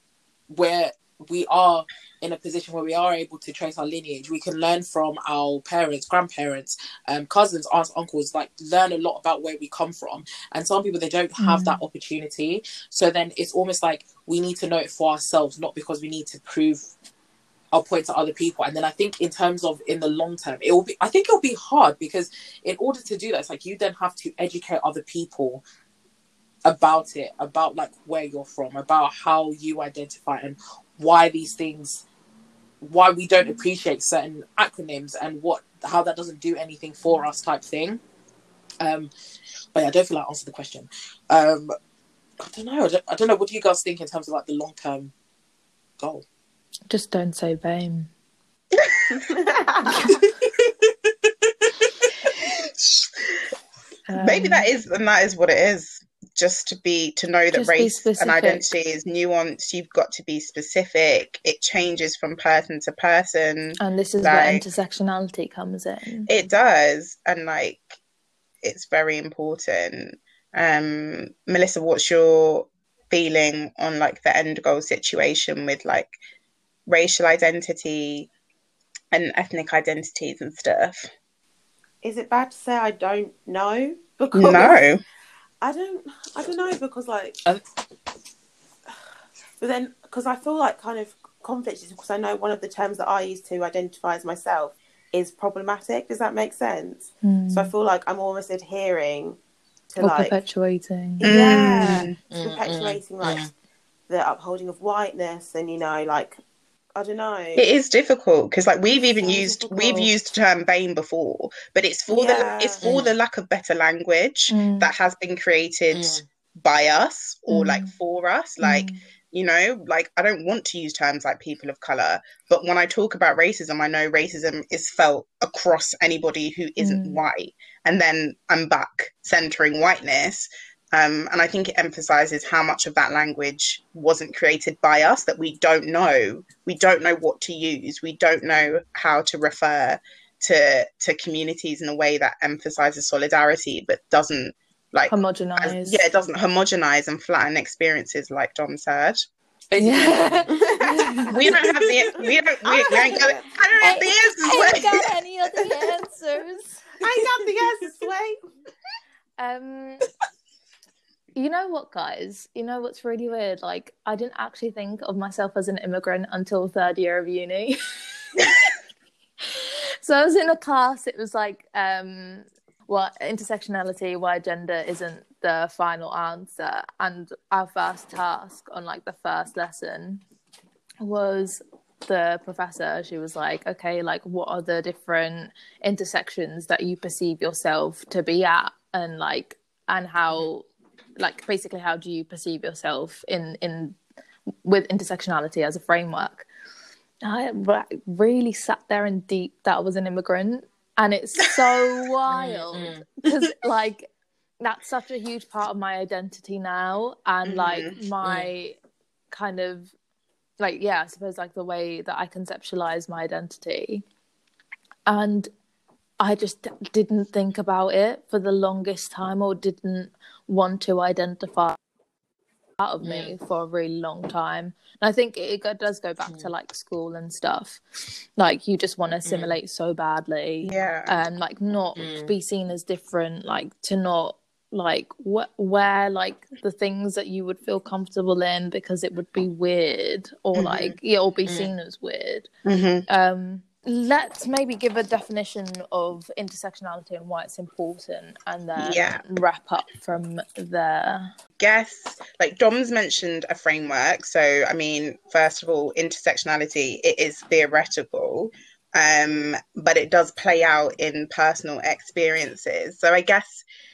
where we are in a position where we are able to trace our lineage. We can learn from our parents grandparents um, cousins aunts uncles like learn a lot about where we come from. And some people they don't have Mm. that opportunity. So then it's almost like we need to know it for ourselves not because we need to prove our point to other people. And then i think in terms of in the long term it will be i think it'll be hard because in order to do that it's like you then have to educate other people about it about like where you're from about how you identify and why these things why we don't appreciate certain acronyms and what how that doesn't do anything for us type thing. Um but yeah, i don't feel like I answered the question. Um i don't know. I don't, I don't know. What do you guys think in terms of like the long term goal? Just don't say BAME. Maybe Um, that is, and that is what it is. Just to be to know that Just race and specific. identity is nuanced. You've got to be specific. It changes from person to person. And this is like- where intersectionality comes in. It does, and like it's very important. Um, Melissa, what's your feeling on like the end goal situation with like racial identity and ethnic identities and stuff? Is it bad to say I don't know? Because No. I don't. I don't know because like, Uh, but then because I feel like kind of conflict is because I know one of the terms that I use to identify as myself is problematic. Does that make sense? Mm. So I feel like I'm almost adhering to or like perpetuating. yeah, Mm, mm, perpetuating like mm. the upholding of whiteness and you know like I don't know. It is difficult because, like, we've even So used we've used the term "BAME" before, but it's for Yeah. the it's for the lack of better language Mm. that has been created Mm. by us or like Mm. for us. Like, you know, like I don't want to use terms like people of color, but when I talk about racism, I know racism is felt across anybody who isn't Mm. white, and then I'm back centering whiteness. Um, and I think it emphasizes how much of that language wasn't created by us that we don't know. We don't know what to use. We don't know how to refer to to communities in a way that emphasizes solidarity, but doesn't like as- Homogenize. yeah, it doesn't homogenize and flatten experiences like Dom said. Yeah. We don't have the we don't we, we ain't got I don't have the I ain't answers. got any other answers. I got the answers, wait. Um, you know what, guys? You know what's really weird? Like, I didn't actually think of myself as an immigrant until third year of uni. so I was in a class. It was like, um, well, intersectionality, why gender isn't the final answer, and our first task on like the first lesson was the professor she was like okay like what are the different intersections that you perceive yourself to be at and like and how like basically how do you perceive yourself in in with intersectionality as a framework i really sat there in deep that I was an immigrant and it's so wild mm. because like that's such a huge part of my identity now and like Mhm. my kind of like yeah i suppose like the way that i conceptualize my identity and i just d- didn't think about it for the longest time or didn't want to identify out of me for a really long time and i think it, it does go back to like school and stuff like you just want to assimilate so badly Yeah. and like not Mm. be seen as different like to not like wh- wear like the things that you would feel comfortable in because it would be weird or Mhm. like yeah or be Mm. seen as weird hmm um let's maybe give a definition of intersectionality and why it's important and then Yeah. wrap up from there Guess like Dom's mentioned a framework. So I mean, first of all, intersectionality it is theoretical, um, but it does play out in personal experiences. So I guess